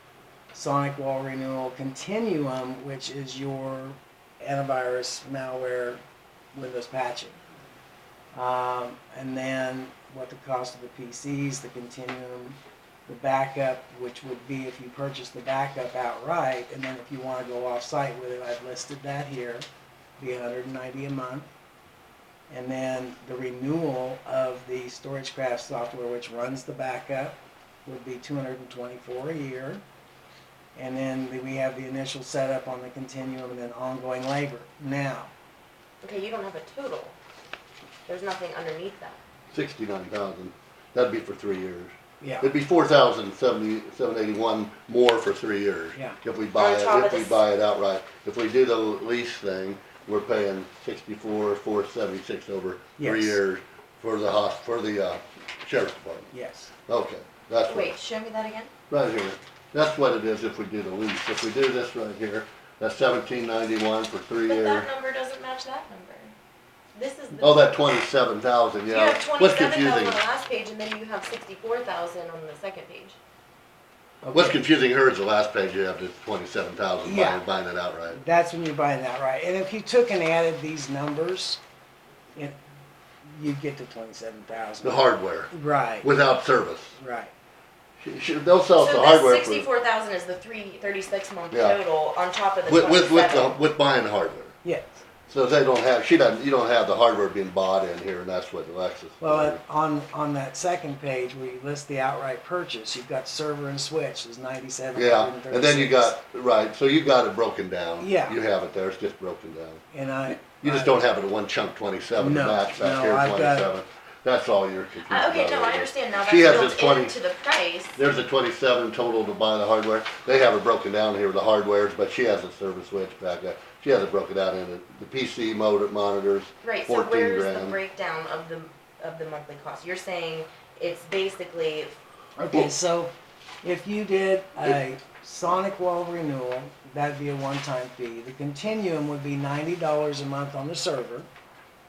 sonic wall renewal, continuum, which is your antivirus, malware, Windows patching. Um, and then what the cost of the PCs, the continuum, the backup, which would be if you purchase the backup outright, and then if you want to go off-site with it, I've listed that here, be 190 a month. And then the renewal of the StorageCraft software, which runs the backup, would be 224 a year. And then the- we have the initial setup on the continuum and then ongoing labor. Now, Okay, you don't have a total. There's nothing underneath that. Sixty-nine thousand, that'd be for three years. yeah, It'd be four thousand seventy, seven eighty-one more for three years. Yeah. If we buy it, top of if we this- buy it outright. If we do the lease thing, we're paying sixty-four, four seventy-six over three Yes. years for the hos, for the, uh, sheriff's department. yes. Okay, that's what, Wait, show me that again. right here. That's what it is if we do the lease. If we do this right here, that's seventeen ninety-one for three But years. that number doesn't match that number. This is the. Oh, that twenty-seven thousand, You yeah. have What's twenty-seven thousand on confusing? the last page and then you have sixty-four thousand on the second page. What's Okay. confusing here is the last page, you have this twenty-seven thousand, Yeah. buying, buying it outright. That's when you're buying that, right? And if you took and added these numbers, it, you'd get to 27,000. The hardware, Right, without service. right. She- she- They'll sell us the So Oh, hardware this for, sixty-four thousand is the three thirty-six month Yeah. total on top of the with, with, with, the, twenty-seven. with buying the hardware. Yes. So they don't have, she doesn't, you don't have the hardware being bought in here, and that's what Alexis. Well, it- on, on that second page where you list the outright purchase, you've got server and switch is 97. Yeah, and then you got, right, so you got it broken down. Yeah. You have it there, it's just broken down. And I. You just don't have it in one chunk twenty-seven, No, and that's back no, here I've got- twenty-seven. That's all you're confused Uh, about. okay, no, I right here. understand now. That's She has this built 20 into the price. There's a twenty-seven total to buy the hardware. They have it broken down here, the hardwares, but she has a service switch back there. She has it broken out in it. The PC motor monitors, Right, so fourteen where's the grand. breakdown of the, of the monthly cost? You're saying it's basically, Okay, so if you did a Sonic Wall renewal, that'd be a one-time fee. The continuum would be ninety dollars a month on the server,